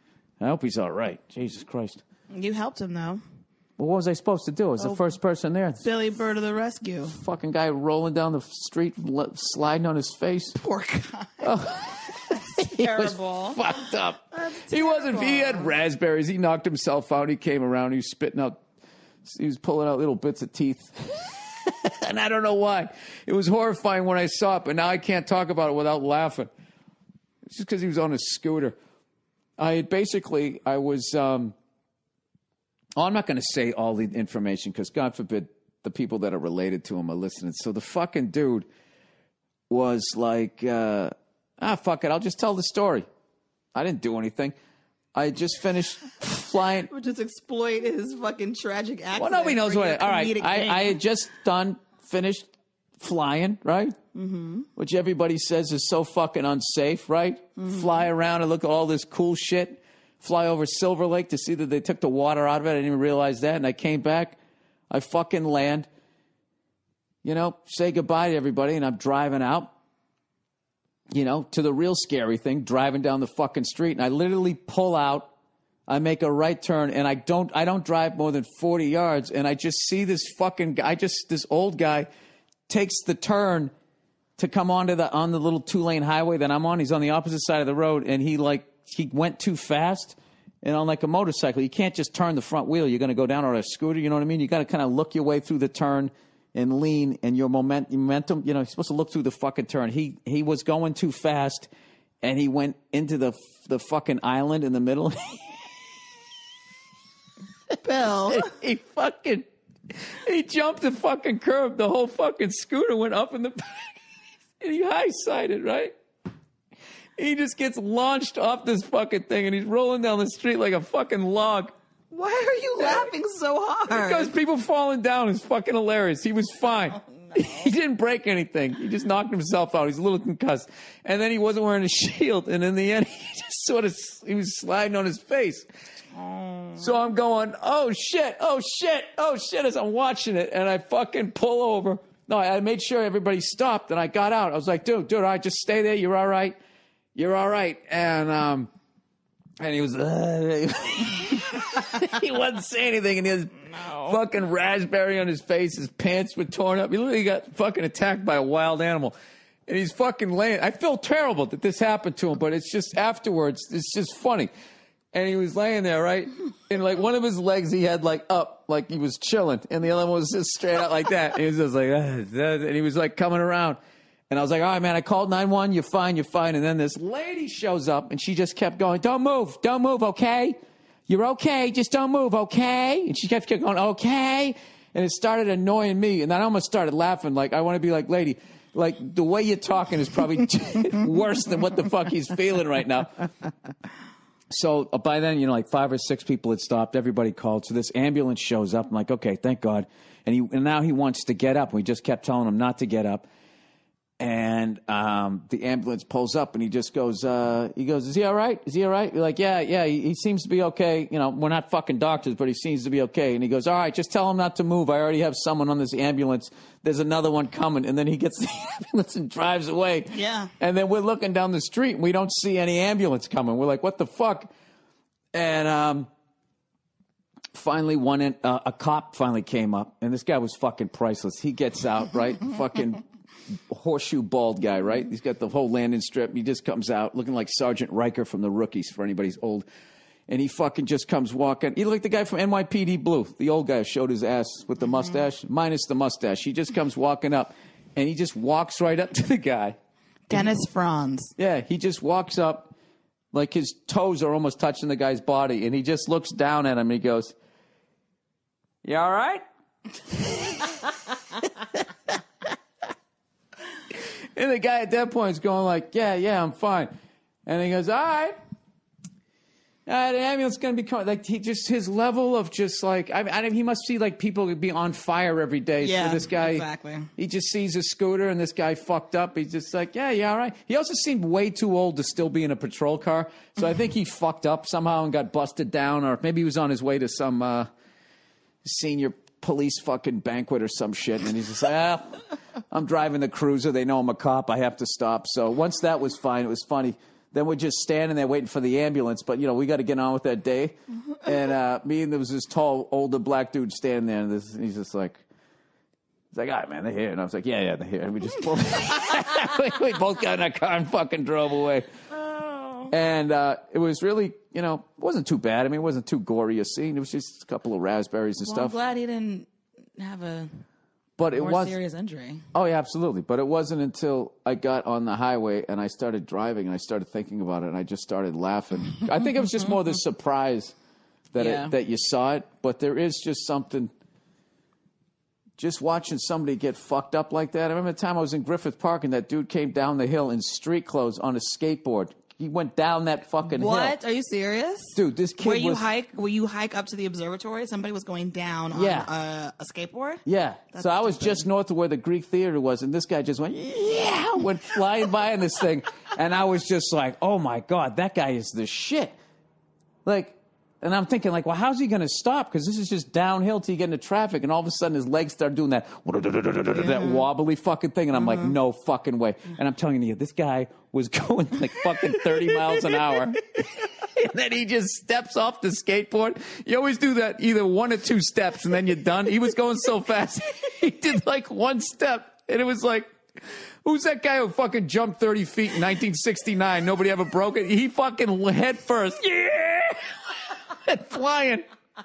I hope he's all right. Jesus Christ. You helped him though. Well, what was I supposed to do? I was the first person there. Billy Burr of the rescue. Fucking guy rolling down the street, sliding on his face. Poor guy. He was Terrible. fucked up. He wasn't. He had raspberries. He knocked himself out. He came around. He was spitting out. He was pulling out little bits of teeth. and I don't know why. It was horrifying when I saw it, but now I can't talk about it without laughing. Just because he was on a scooter. I had basically, I was. Um, oh, I'm not going to say all the information because God forbid the people that are related to him are listening. So the fucking dude was like, uh, ah, fuck it. I'll just tell the story. I didn't do anything. I just finished flying. Would just exploit his fucking tragic accident. Well, nobody knows what. It, all right, I. I had just done finished flying, right? Mm-hmm. Which everybody says is so fucking unsafe, right? Fly around and look at all this cool shit. Fly over Silver Lake to see that they took the water out of it. I didn't even realize that, and I came back. I fucking land. You know, say goodbye to everybody, and I'm driving out. You know, to the real scary thing, driving down the fucking street, and I literally pull out. I make a right turn and I don't I don't drive more than 40 yards and I just see this fucking guy I just this old guy takes the turn to come onto the on the little two lane highway that I'm on. He's on the opposite side of the road and he like he went too fast. And on like a motorcycle, you can't just turn the front wheel. You're going to go down on a scooter. You know what I mean? You got to kind of look your way through the turn and lean and your moment, momentum. You know, you're supposed to look through the fucking turn. He he was going too fast, and he went into the the fucking island in the middle. Bill. he fucking he jumped the fucking curb. The whole fucking scooter went up in the back, and he high sided right. He just gets launched off this fucking thing, and he's rolling down the street like a fucking log. Why are you laughing so hard? Because people falling down is fucking hilarious. He was fine. Oh, he didn't break anything. He just knocked himself out. He's a little concussed. And then he wasn't wearing a shield. And in the end, he just sort of, he was sliding on his face. So I'm going, oh shit, oh shit, oh shit, as I'm watching it. And I fucking pull over. No, I made sure everybody stopped and I got out. I was like, dude, dude, all right, just stay there. You're all right. You're all right. And, um, and he was, he wasn't saying anything, and he had fucking raspberry on his face. His pants were torn up. He literally got fucking attacked by a wild animal, and he's fucking laying. I feel terrible that this happened to him, but it's just afterwards. It's just funny. And he was laying there, right? And like one of his legs, he had like up, like he was chilling, and the other one was just straight out like that. And he was just like, and he was like coming around. And I was like, all right, man, I called 911. You're fine. You're fine. And then this lady shows up and she just kept going, don't move. Don't move. Okay. You're okay. Just don't move. Okay. And she kept, kept going, okay. And it started annoying me. And then I almost started laughing. Like, I want to be like, lady, like the way you're talking is probably worse than what the fuck he's feeling right now. So uh, by then, you know, like five or six people had stopped. Everybody called. So this ambulance shows up. I'm like, okay, thank God. And he and now he wants to get up. We just kept telling him not to get up. And um, the ambulance pulls up, and he just goes, uh, he goes, is he all right? Is he all right? We're like, yeah, yeah, he, he seems to be okay. You know, we're not fucking doctors, but he seems to be okay. And he goes, all right, just tell him not to move. I already have someone on this ambulance. There's another one coming. And then he gets the ambulance and drives away. Yeah. And then we're looking down the street, and we don't see any ambulance coming. We're like, what the fuck? And um, finally, one in, uh, a cop finally came up, and this guy was fucking priceless. He gets out, right? fucking horseshoe bald guy, right? He's got the whole landing strip. He just comes out looking like Sergeant Ryker from the Rookies, for anybody's old. And he fucking just comes walking. He looked like the guy from NYPD Blue, the old guy showed his ass with the mustache, minus the mustache. He just comes walking up, and he just walks right up to the guy. Dennis Franz. Yeah, he just walks up, like his toes are almost touching the guy's body, and he just looks down at him and he goes, You all right? and the guy at that point is going like, Yeah, yeah, I'm fine. And he goes, All right. All right, the ambulance going to be coming. Like he just his level of just like I, I he must see like people be on fire every day. Yeah, so this guy exactly. he just sees a scooter and this guy fucked up. He's just like, yeah, yeah, all right. He also seemed way too old to still be in a patrol car. So I think he fucked up somehow and got busted down, or maybe he was on his way to some uh, senior police fucking banquet or some shit, and he's just like, ah, I'm driving the cruiser. They know I'm a cop. I have to stop. So once that was fine, it was funny. Then we're just standing there waiting for the ambulance, but you know we got to get on with that day. And uh, me and there was this tall, older black dude standing there, and, this, he's just like. He's like, all right, man, they're here. And I was like, yeah, yeah, they're here. And we just pulled. we, both got in our car and fucking drove away. And uh, it was really, you know, it wasn't too bad. I mean, it wasn't too gory a scene. It was just a couple of raspberries and Well, I'm stuff. glad he didn't have a But it more was. serious injury. Oh, yeah, absolutely. But it wasn't until I got on the highway and I started driving and I started thinking about it and I just started laughing. I think it was just more the surprise that Yeah. it, that you saw it. But there is just something. Just watching somebody get fucked up like that. I remember the time I was in Griffith Park and that dude came down the hill in street clothes on a skateboard. He went down that fucking hill. What? Are you serious? Dude, this kid Where you was hike? Where you hike up to the observatory? Somebody was going down on Yeah. a, a skateboard. Yeah. That's so I was stupid. just north of where the Greek theater was, and this guy just went, yeah, went flying by in this thing. And I was just like, oh my God, that guy is the shit. Like, and I'm thinking, like, well, how's he going to stop? Because this is just downhill till you get into traffic. And all of a sudden, his legs start doing that, that wobbly fucking thing. And I'm like, mm-hmm. no fucking way. And I'm telling you, this guy was going like fucking 30 miles an hour. and then he just steps off the skateboard. You always do that either one or two steps and then you're done. He was going so fast. he did like one step and it was like, who's that guy who fucking jumped 30 feet in 1969? Nobody ever broke it. He fucking head first. Yeah! And flying.